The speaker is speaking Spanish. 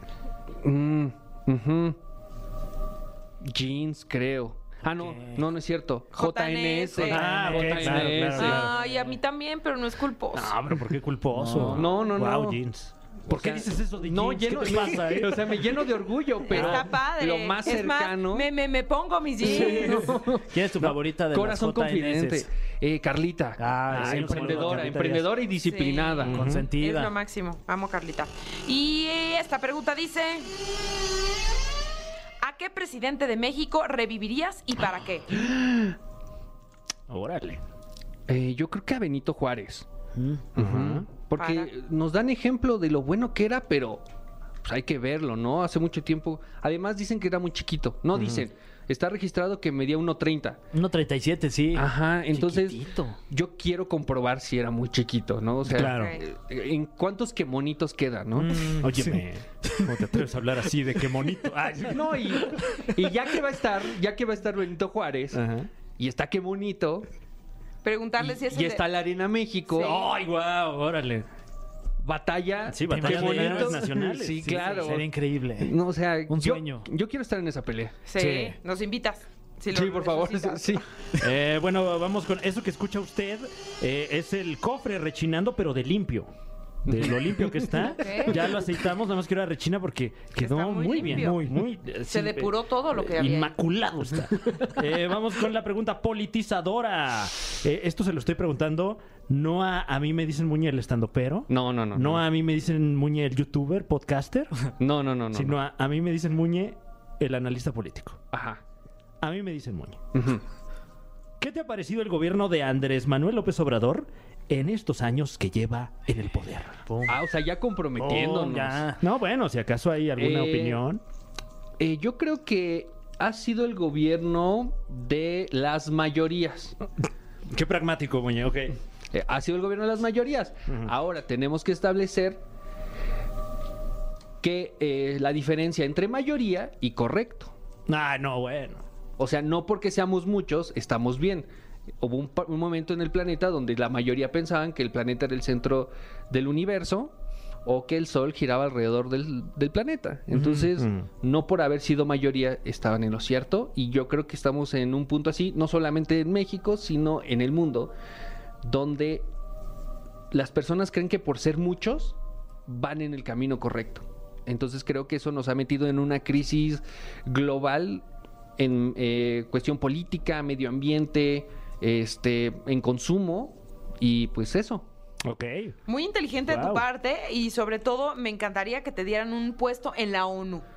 Mm, ujú. Jeans, creo. Ah, no, no, no es cierto. JNS. JNS. Ah, ok, claro, JNS. claro. Ay, a mí también, pero no es culposo. No, pero ¿por qué culposo? No, no, no. Wow, jeans. ¿Por qué dices eso de no, jeans? Lleno, ¿Qué te pasa, eh? O sea, me lleno de orgullo, pero Está padre. lo más Es cercano. me, me, me pongo mis jeans. ¿Quién es tu favorita de Corazón las JNS? confidente. Eh, Carlita. Ah, sí, emprendedora, Carlita emprendedora y disciplinada. Sí. Es Consentida. lo máximo. Amo a Carlita. Y esta pregunta dice: ¿A qué presidente de México revivirías y para qué? Órale. Eh, yo creo que a Benito Juárez. Mm. Ajá. Porque Ajá. nos dan ejemplo de lo bueno que era, pero pues, hay que verlo, ¿no? Hace mucho tiempo. Además dicen que era muy chiquito. No dicen. Está registrado que medía 1.30. 1.37, sí. Ajá, entonces Chiquitito. yo quiero comprobar si era muy chiquito, ¿no? O sea, Claro. eh, ¿en cuántos que monitos queda, no? Mm. Óyeme, ¿cómo te atreves a hablar así de qué monito? Ay, No, y, y ya que va a estar, ya que va a estar Benito Juárez, Ajá. y está qué bonito, Preguntarle si es. el y de- está la Arena México, Sí. ¡oh! Ay, guau, órale. batalla, Sí, qué batalla de bonito. héroes nacionales. Sí, Sí, claro. Sería increíble. No, o sea, Un yo- sueño. Yo, quiero estar en esa pelea. Sí, Sí. nos invitas. si lo sí, por favor. necesitas. Sí. Eh, bueno, vamos con eso que escucha usted. eh, es el cofre rechinando, pero de limpio. De lo limpio que está. Ok. Ya lo aceitamos, nada más que era rechina porque quedó Está muy muy, bien. limpio. Muy, muy, eh, Se sí, depuró eh, todo lo que eh, había ahí. Inmaculado está. Eh, vamos con la pregunta politizadora. Eh, esto se lo estoy preguntando. No a, a mí me dicen Muñe el estando, pero. No, no, no. No a mí me dicen Muñe el youtuber, podcaster. No, no, no, no. sino no. A, a mí me dicen Muñe el analista político. Ajá. A mí me dicen Muñe. Ujú. ¿Qué te ha parecido el gobierno de Andrés Manuel López Obrador en estos años que lleva en el poder? Ah, o sea, ya comprometiéndonos. Oh, ya. No, bueno, si acaso hay alguna Eh, opinión. Eh, yo creo que ha sido el gobierno de las mayorías. Qué pragmático, Muñe, ok. Eh, ha sido el gobierno de las mayorías. Ahora tenemos que establecer que eh, la diferencia entre mayoría y correcto. Ah, no, bueno. O sea, no porque seamos muchos, estamos bien. Hubo un, pa- un momento en el planeta donde la mayoría pensaban que el planeta era el centro del universo o que el Sol giraba alrededor del, del planeta. Entonces, ujú. no por haber sido mayoría estaban en lo cierto y yo creo que estamos en un punto así, no solamente en México, sino en el mundo, donde las personas creen que por ser muchos van en el camino correcto. Entonces creo que eso nos ha metido en una crisis global en eh, cuestión política, medio ambiente, este, en consumo y pues eso. Ok. Muy inteligente de tu Wow. parte y sobre todo me encantaría que te dieran un puesto en la ONU.